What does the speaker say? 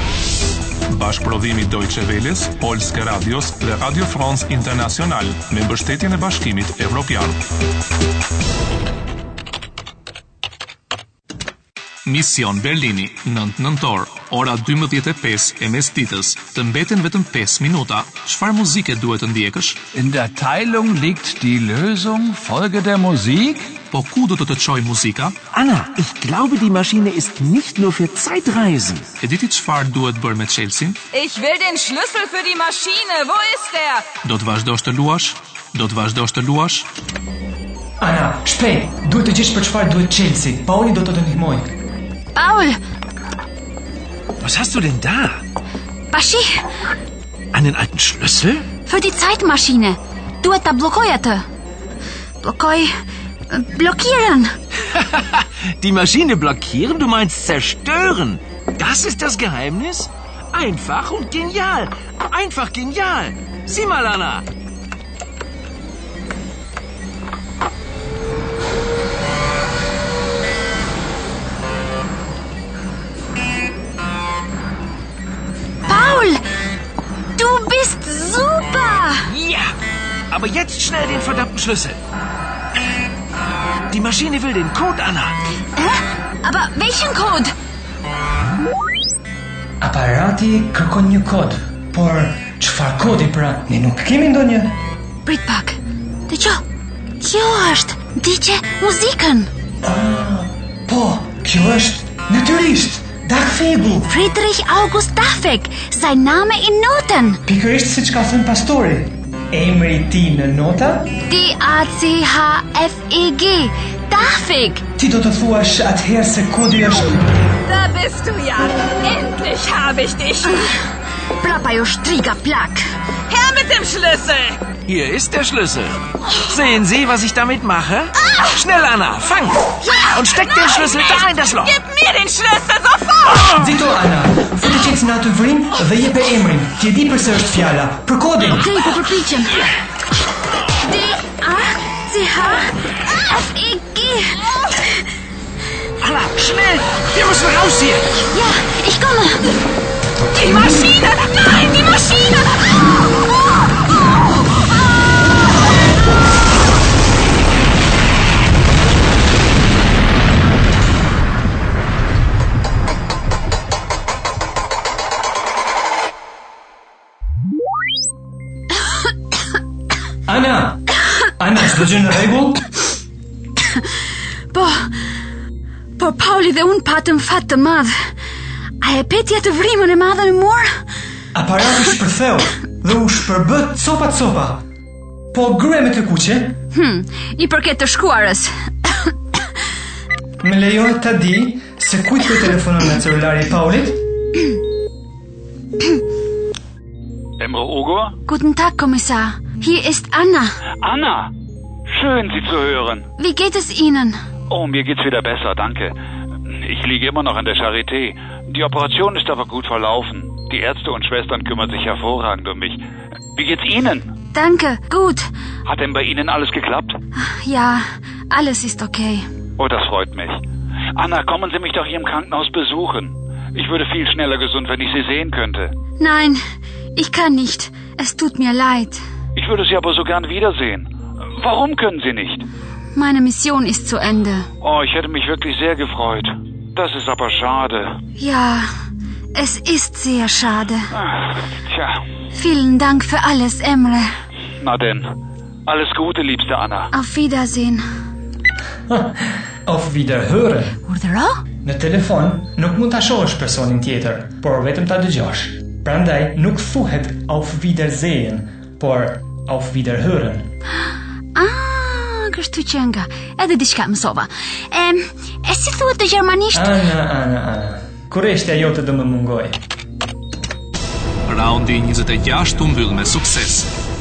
Bashkëprodhimi Deutsche Welles, Polske Radios dhe Radio France International me mbështetjen e Bashkimit Evropian. Mision Berlini, 9 nëntor, ora 12:05 e mesditës. Të mbeten vetëm 5 minuta. Çfarë muzike duhet të ndjekësh? In der Teilung liegt die Lösung. Folge der Musik. Po ku do të të çoj muzika? Anna, ich glaube, die Maschine ist nicht nur für Zeitreisen. E di ti çfarë duhet bërë me Chelsea? Ich will den Schlüssel für die Maschine. Wo ist er? Do të vazhdosh të luash? Do të vazhdosh të luash? Ana, shpejt, duhet të gjesh për çfarë duhet Chelsea. Paoli do të të ndihmoj. Paul, Was hast du denn da? Bashi, Einen alten Schlüssel? für die Zeitmaschine. Duhet ta bllokoj atë. Bllokoj bllokiren. Die Maschine blockieren? Du meinst zerstören? Das ist das Geheimnis? Einfach und genial. Einfach genial. Sieh mal, Anna. Paul, du bist super. Ja. Aber jetzt schnell den verdammten Schlüssel. Die Maschine will den Code, Anna. Hä? Aber welchen Code? Aparati kërkon një kod, por çfarë kodi pra? Ne nuk kemi ndonjë. Prit pak. Dëgjoj. Kjo është. Ndiqe muzikën. Po, kjo është natyrisht Dark Fable. Friedrich August Dafek, sein Name in Noten. Pikërisht siç ka thënë pastori. Emri i tij në nota, D A C H F E G. Dafek. ti do të thuash atëherë se kodi është Da bist du ja. Endlich habe ich dich. Prapa jo shtriga plak. Her mit dem Schlüssel. Hier ist der Schlüssel. Sehen Sie, was ich damit mache? Schnell, Anna, fang! Und steck den Schlüssel da in das Loch. Gib mir den Schlüssel sofort. Zito Ana. Futi qecë në atë vrim dhe jepe emrin. Ti e di përse është fjala. Për kodin. Okej, po përpiqem. D A C H F E G. Anna, schnell! Wir müssen raus hier! Ja, ich komme. Die Maschine. Nein, die Maschine. Ah! Ah! Ana. Ana, çdo gjë në rregull? Po. Po Pauli dhe un patëm fat të madh. A e petja të vrimën e madhe në mur? Aparati shpërtheu dhe u shpërbët copa copa. Po gryhe me të kuqe, Hm, i përket të shkuarës. më lejohet ta di se kujt po i telefonon nga celulari i Paulit? Emre Ogo? Guten Tag, Kommissar. Hier ist Anna. Anna! Schön, Sie zu hören. Wie geht es Ihnen? Oh, mir geht's wieder besser, danke. Ich liege immer noch an der Charité. Die Operation ist aber gut verlaufen. Die Ärzte und Schwestern kümmern sich hervorragend um mich. Wie geht's Ihnen? Danke, gut. Hat denn bei Ihnen alles geklappt? Ja, alles ist okay. Oh, das freut mich. Anna, kommen Sie mich doch hier im Krankenhaus besuchen. Ich würde viel schneller gesund, wenn ich Sie sehen könnte. Nein, ich kann nicht. Es tut mir leid. Ich würde Sie aber so gern wiedersehen. Warum können Sie nicht? Meine Mission ist zu Ende. Oh, ich hätte mich wirklich sehr gefreut. Das ist aber schade. Ja, es ist sehr schade. Ah, Tja, Vielen Dank für alles, Emre. na denn. Alles Gute, liebste Anna. Auf Wiedersehen. Of wiederhören. Urdhëro? Në telefon nuk mund ta shohësh personin tjetër, por vetëm ta dëgjosh. Prandaj nuk thuhet auf Wiedersehen, por auf Wiederhören. Ah, kështu që nga. Edhe diçka mësova. Em, e si thuhet në gjermanisht? Ana, ana, ana. Kurreshtja jote do më mungoj. Raundi 26 u mbyll me sukses.